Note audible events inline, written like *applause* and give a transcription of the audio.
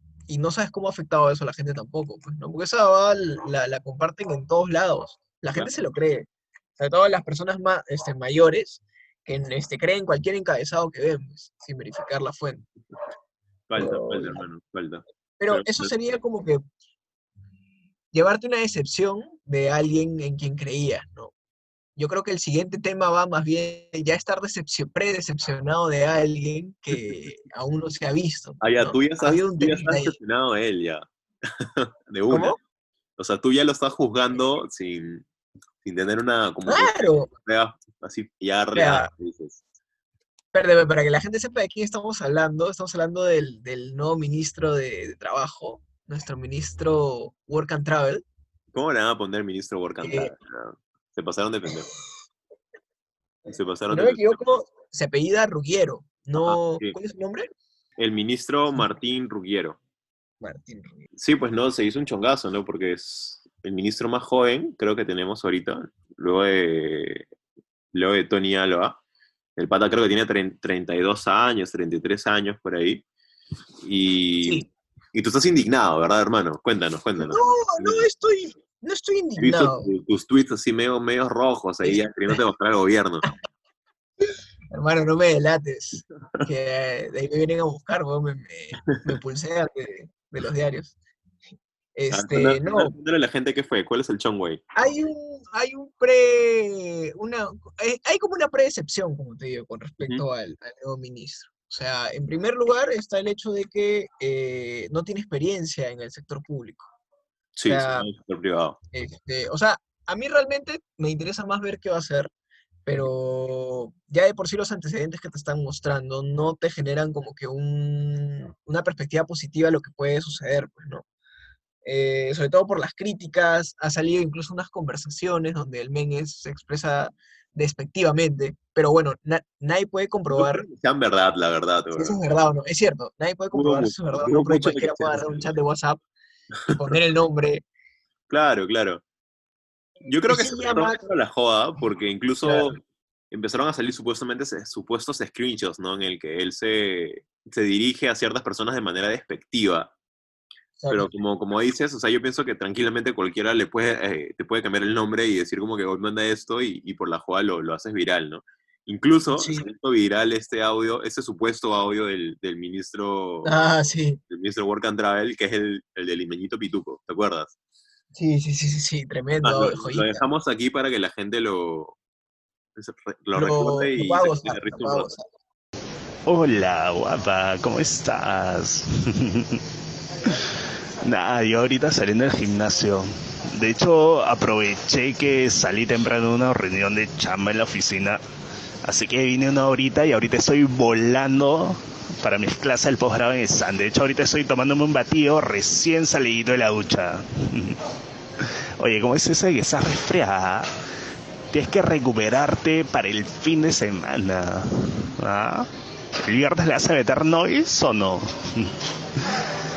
y no sabes cómo ha afectado eso a la gente tampoco, pues, ¿no? Porque esa va, la, la comparten en todos lados. La gente Claro. se lo cree. Sobre todo las personas más, este, mayores que este, creen cualquier encabezado que ven, pues, sin verificar la fuente. Falta, falta, hermano, falta. Pero eso sería como que llevarte una decepción de alguien en quien creías, ¿no? Yo creo que el siguiente tema va más bien ya estar pre-decepcionado de alguien que aún no se ha visto. Ah, ya, tú ya estás, decepcionado de él, ya. *laughs* de una. ¿Cómo? O sea, tú ya lo estás juzgando sin, sin tener una... Como claro. así, ya real, dices. Para que la gente sepa de quién estamos hablando, estamos hablando del, del nuevo ministro de, Trabajo, nuestro ministro Work and Travel. ¿Cómo le van a poner ministro Work and eh? Se pasaron de pendejo. *laughs* Se pasaron si no me equivoco, se apellida Ruggiero. No, ¿Cuál es su nombre? El ministro Martín Ruggiero. Martín Ruggiero. Sí, pues no, se hizo un chongazo, ¿no? Porque es el ministro más joven, creo que tenemos ahorita, luego de, luego de Tony Alba. El pata creo que tiene 32 años, 33 años por ahí. Y, y tú estás indignado, ¿verdad, hermano? Cuéntanos, cuéntanos. No, no estoy, no estoy indignado. tus tweets así medio, medio rojos ahí, *laughs* te mostrar el gobierno. Hermano, no me delates. Que de ahí me vienen a buscar, me, me, me pulsean de, de, los diarios. Este, no. a la gente qué fue, ¿cuál es el Chongway? Hay un, hay un pre, una, hay como una predecepción, como te digo, con respecto al, nuevo ministro. O sea, en primer lugar está el hecho de que eh, no tiene experiencia en el sector público. Sí, en el sector privado. Este, o sea, a mí realmente me interesa más ver qué va a hacer, pero ya de por sí los antecedentes que te están mostrando no te generan como que un, una perspectiva positiva de lo que puede suceder, pues, ¿no? Eh, sobre todo por las críticas, ha salido incluso unas conversaciones donde el men se expresa despectivamente, pero bueno, nadie puede comprobar... No sean verdad, la verdad. Si eso es verdad o no, es cierto, nadie puede comprobar si eso es verdad o no, cualquiera puede agarrar un chat de WhatsApp *laughs* poner el nombre. Claro, claro. Yo creo que se llama... la joda, porque incluso empezaron a salir supuestamente supuestos screenshots, ¿no? En el que él se, se dirige a ciertas personas de manera despectiva pero como, como dices, o sea, yo pienso que tranquilamente cualquiera le puede, eh, te puede cambiar el nombre y decir como que hoy manda esto y, y, por la jugada lo, lo, haces viral, ¿no? Incluso sí. viral este audio, este supuesto audio del, del ministro, ah, sí. del ministro Work and Travel, que es el, el del Imeñito Pituco, ¿te acuerdas? Sí, sí, sí, sí, sí tremendo. Ah, lo, lo, dejamos aquí para que la gente lo, lo, lo recuerde y se, Hola, guapa, ¿cómo estás? *laughs* Nada, yo ahorita saliendo del gimnasio. De hecho, aproveché que salí temprano de una reunión de chamba en la oficina. Así que vine una horita y ahorita estoy volando para mis clases del posgrado en San. De hecho, ahorita estoy tomándome un batido recién salido de la ducha. *laughs* Oye, ¿cómo es eso de que estás resfriada? Tienes que recuperarte para el fin de semana. ¿Ah? ¿El viernes le vas a meter noise o no? *laughs*